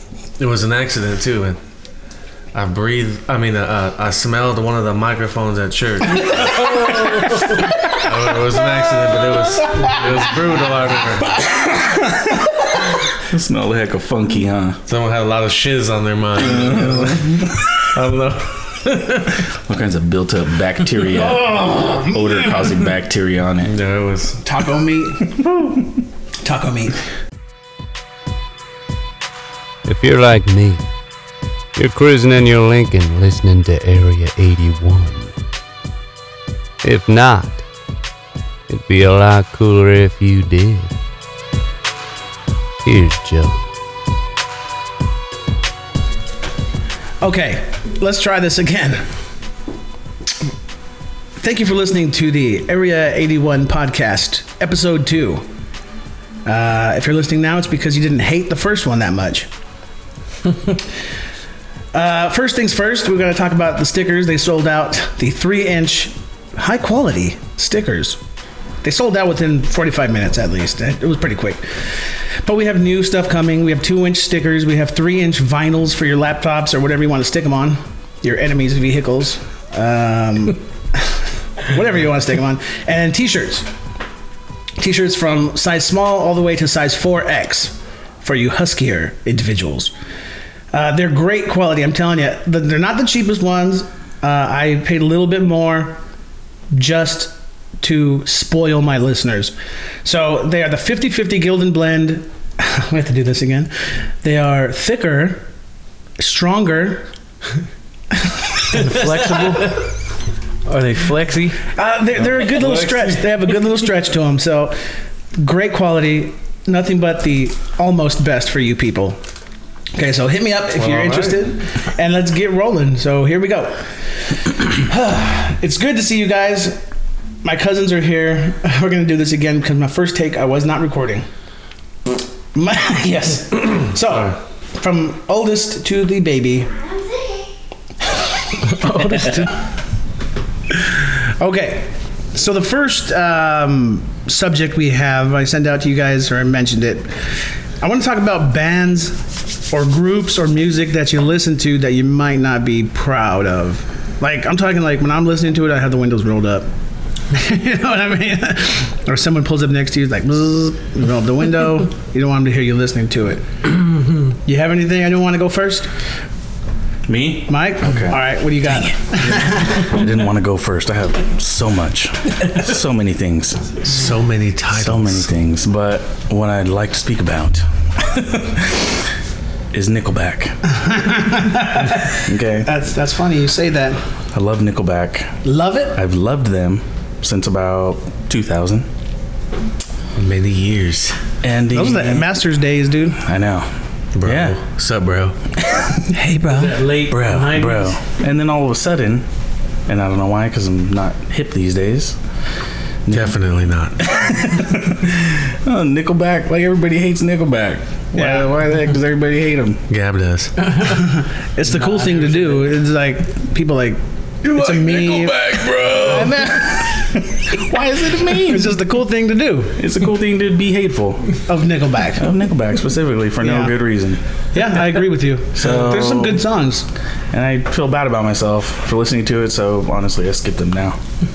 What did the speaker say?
it was an accident too, and I breathed. I mean, uh, I smelled one of the microphones at church. Oh, it was an accident, but it was it was brutal. I remember It smell like a funky, huh? someone had a lot of shiz on their mind. I don't know. All kinds of built up bacteria. Odor causing bacteria on it. No, it was. Oh, Taco meat. Taco meat. If you're like me, you're cruising in your Lincoln listening to Area 81. If not, it'd be a lot cooler if you did. Here's Joe. Okay, let's try this again. Thank you for listening to the Area 81 podcast, episode two. Uh, if you're listening now, it's because you didn't hate the first one that much. uh, first things first, we're going to talk about the stickers. They sold out the three inch high quality stickers. They sold out within 45 minutes at least. It was pretty quick. But we have new stuff coming. We have two inch stickers. We have three inch vinyls for your laptops or whatever you want to stick them on, your enemies' vehicles, um, whatever you want to stick them on, and t shirts. T shirts from size small all the way to size 4X for you huskier individuals. Uh, they're great quality, I'm telling you. Th- They're not the cheapest ones. Uh, I paid a little bit more just to spoil my listeners. So they are the 50 50 Gildan blend. we have to do this again. They are thicker, stronger. Flexible? Are they flexy? Uh, they're, they're a good little stretch. They have a good little stretch to them. So great quality. Nothing but the almost best for you people. Okay, so hit me up if all you're right. interested and let's get rolling. So here we go. it's good to see you guys. My cousins are here. We're gonna do this again because my first take I was not recording. My, yes. So from oldest to the baby. oldest. To- okay. So the first um, subject we have, I sent out to you guys, or I mentioned it. I want to talk about bands or groups or music that you listen to that you might not be proud of. Like I'm talking like when I'm listening to it, I have the windows rolled up. you know what I mean? or someone pulls up next to you, like "Bzzz," you roll up the window. you don't want them to hear you listening to it. you have anything? I don't want to go first, Me? Mike. Okay. All right. What do you got? I didn't want to go first. I have so much, so many things. So many titles. so many things, but what I'd like to speak about is Nickelback. okay, That's that's funny. You say that. I love Nickelback. Love it. I've loved them since about 2000. Many years, And Those are the Masters days, dude. I know, bro. Yeah. What's up, bro? Hey, bro. Late bro, 90s? bro. And then all of a sudden, and I don't know why, because I'm not hip these days. Definitely not. Oh, Nickelback, like everybody hates Nickelback. Why, Yeah. why the heck does everybody hate them? Gab does. It's the cool thing to do. It's like people like. it's a meme. bro. why is it a meme? It's just the cool thing to do It's a cool thing to be hateful of Nickelback. of Nickelback specifically for Yeah. no good reason. Yeah, I agree with you. So- there's some good songs. And I feel bad about myself for listening to it, so honestly, I skipped them now.